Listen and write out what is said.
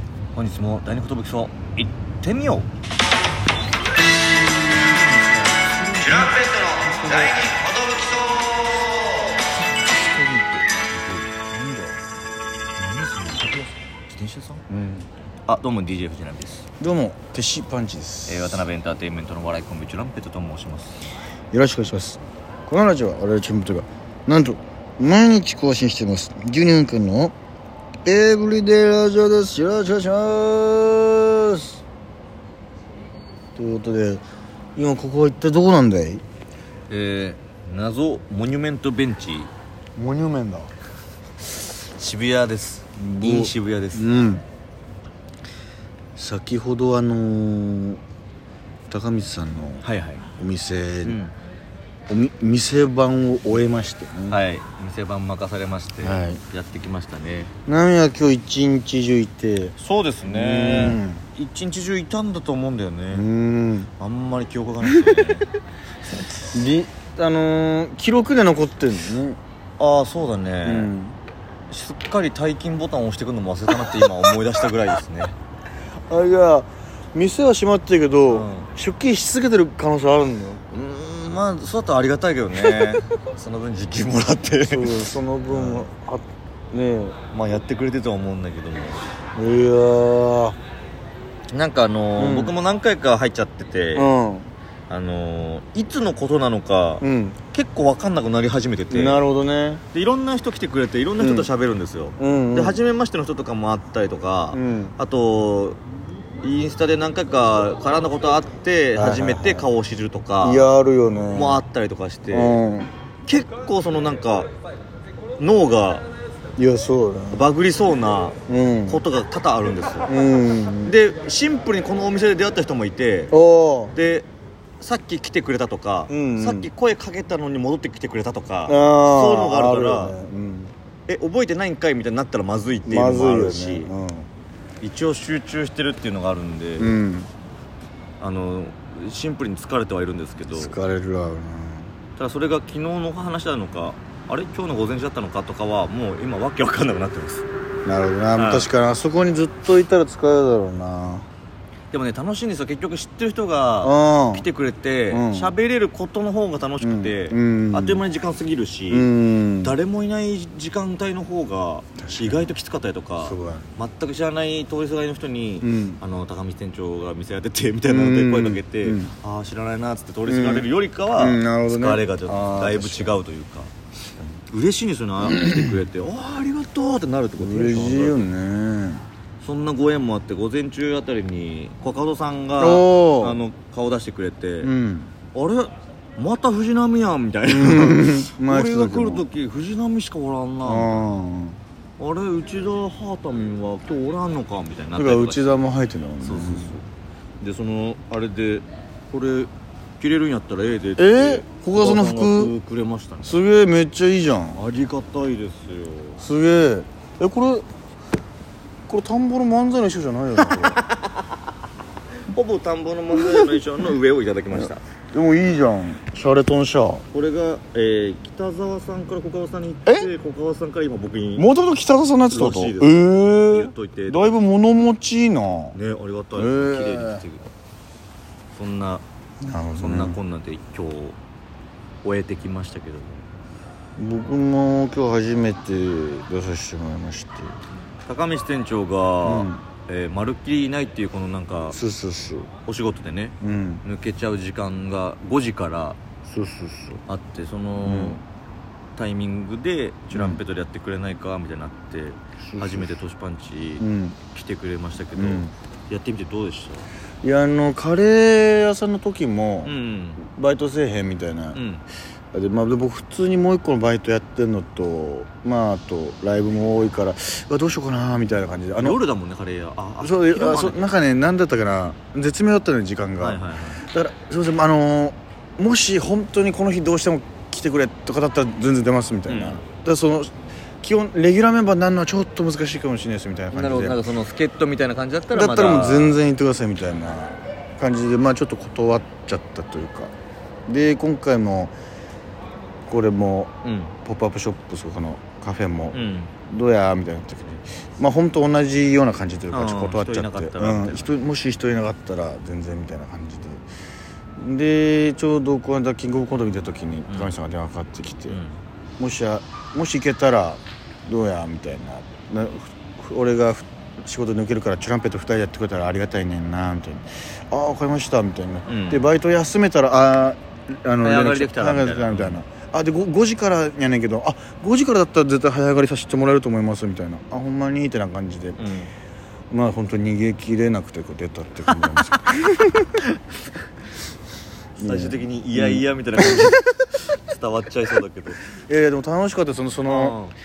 本日も第二寿荘行ってみよう自転車さんうんあどうも DJ 藤波です、どうもテシパンチです、えー、渡辺エンターテインメントの笑いコンビチュランペットと申しますよろしくお願いしますこのラジオは我々チームとがなんと毎日更新しています12分間のエブリデイラジオですよろしくお願いしますということで今ここは一体どこなんだいえー、謎モニュメントベンチモニュメンだ渋谷ですぼ in 渋谷ですうん先ほどあのー高光さんのはいはい、お店、うんおみ店番を終えましてね、はい店番任されまして、はいやってきましたねなんや今日一日中いてそうですね一日中いたんだと思うんだようね、んあんまり記憶がないです ねりあのー記録で残ってるのね、ああそうだね、うんすっかり退勤ボタンを押してくるのも忘れたなって今思い出したぐらいですねあいや店は閉まってるけど、うん出勤し続けてる可能性あるんだよ うーんまあそうだったらありがたいけどね その分時給もらってそう その分はあね まあやってくれてとは思うんだけどもえいやーなんかあのーうん僕も何回か入っちゃってて、うんあのーいつのことなのか、うん、結構わかんなくなり始めててなるほどねでいろんな人来てくれていろんな人と喋るんですよ、うん、うん、で初めましての人とかもあったりとか、うんあとインスタで何回か絡んだことあってはいはいはい初めて顔を知るとかいやあるよねもあったりとかして、うん結構そのなんか脳がいやそうだねバグりそうなうんことが多々あるんですようんでシンプルにこのお店で出会った人もいておーでさっき来てくれたとか、うんうんさっき声かけたのに戻ってきてくれたとかあーそういうのがあるからあよねうんえ覚えてないんかいみたいになったらまずいっていうまのずいもあよるねし、一応集中してるっていうのがあるんで、うん、うん、あのシンプルに疲れてはいるんですけど疲れるわよねただそれが昨日の話なのかあれ今日の午前中だったのかとかはもう今わけわかんなくなってますなるほどなうん確かにあそこにずっといたら疲れるだろうなでもね楽しいんですよ結局知ってる人がうん来てくれてうん喋、れることの方が楽しくて、うんうんあっという間に時間過ぎるし、うん誰もいない時間帯の方が意外ときつかったりとかすごい全く知らない通りすがりの人に、うんあの高見店長が店やっててみたいなので声かけて、うんうんああ知らないなっつって通りすがれるよりかは、うんなるほどね疲れがちょっあーとだいぶ違うというか嬉しいんですよねああ来てくれ て「ああありがとう」ってなるってことでょ嬉しいよねそんなご縁もあって午前中あたりにコカドさんがあおーの顔出してくれて、うんあれまた藤波やんみたいな 前俺が来る来た時藤波しかおらんなうんあれ内田ハータミンは今日おらんのかみたいになだっかたらりとかして内田も入ってたもんねそうそうそうでそのあれでこれ着れるんやったらええでってえここがその服お母さんがくれましたねすげえめっちゃいいじゃんありがたいですよすげええこれこれ田んぼの漫才の人じゃないよねこ ほぼ田んぼの漫才の衣装の上をいただきましたれでもいいじゃんシャレトンシャ これが、えー、北沢さんから小川さんに行って小川さんから今僕にねもともと北田さんのやつってことらえしいえです言っといてー、だいぶ物持ちいいな、ありがたい、えー綺麗に着てくるそんななるほどねそんなこんなで今日終えてきましたけども僕も今日初めて出させてもらいまして高道店長が、うんえーまるっきりいないっていうこのなんかそうそうそうお仕事でねうん抜けちゃう時間が5時からそうそうそあってその、んタイミングでチュランペットでやってくれないかみたいになって、う初めてトシパンチううん来てくれましたけど、うんやってみてどうでしいやあのカレー屋さんの時もた、うんバイトせえへんみたいなう、んでまあ、で僕普通にもう一個のバイトやってんのとまああとライブも多いからうわどうしようかなみたいな感じであの夜だもんねカレー屋あそう昼間あそうねなんかね何だったかな絶妙だったのよ時間が、はいはいはいだからすいませんあのーもし本当にこの日どうしても来てくれとかだったら全然出ますみたいな、うんだからその基本レギュラーメンバーになるのはちょっと難しいかもしれないですみたいななる感じほどでなんかその助っ人みたいな感じだったらだまっただらもう全然行ってくださいみたいな感じでまあちょっと断っちゃったというかで今回もこれもうんポップアップショップそこのカフェもうんどうやみたいになったけどまあ本当同じような感じといううかんちょっと断っちゃ人いなかっってたらみたいうんな人もし人いなかったら全然みたいな感じででちょうどこの間キングオブコント見た時にうん高見さんが電話かかってきて、うんもしやもし行けたらどうやみたいななふ俺がふ仕事抜けるからチュランペット2人やってくれたらありがたいねんなみたいな「ああ分かりました」みたいな、うんでバイト休めたらあああの早上が連絡りできたら早上がりできたらみたいなあで 5, 5時からやねんけどあ5時からだったら絶対早上がりさせてもらえると思いますみたいなあほんまにってな感じで、うんまあ本当に逃げ切れなくてこう出たって感じなん ですけど最終的にいやいやみたいな感じで伝わっちゃいそうだけどえーでも楽しかったそのその、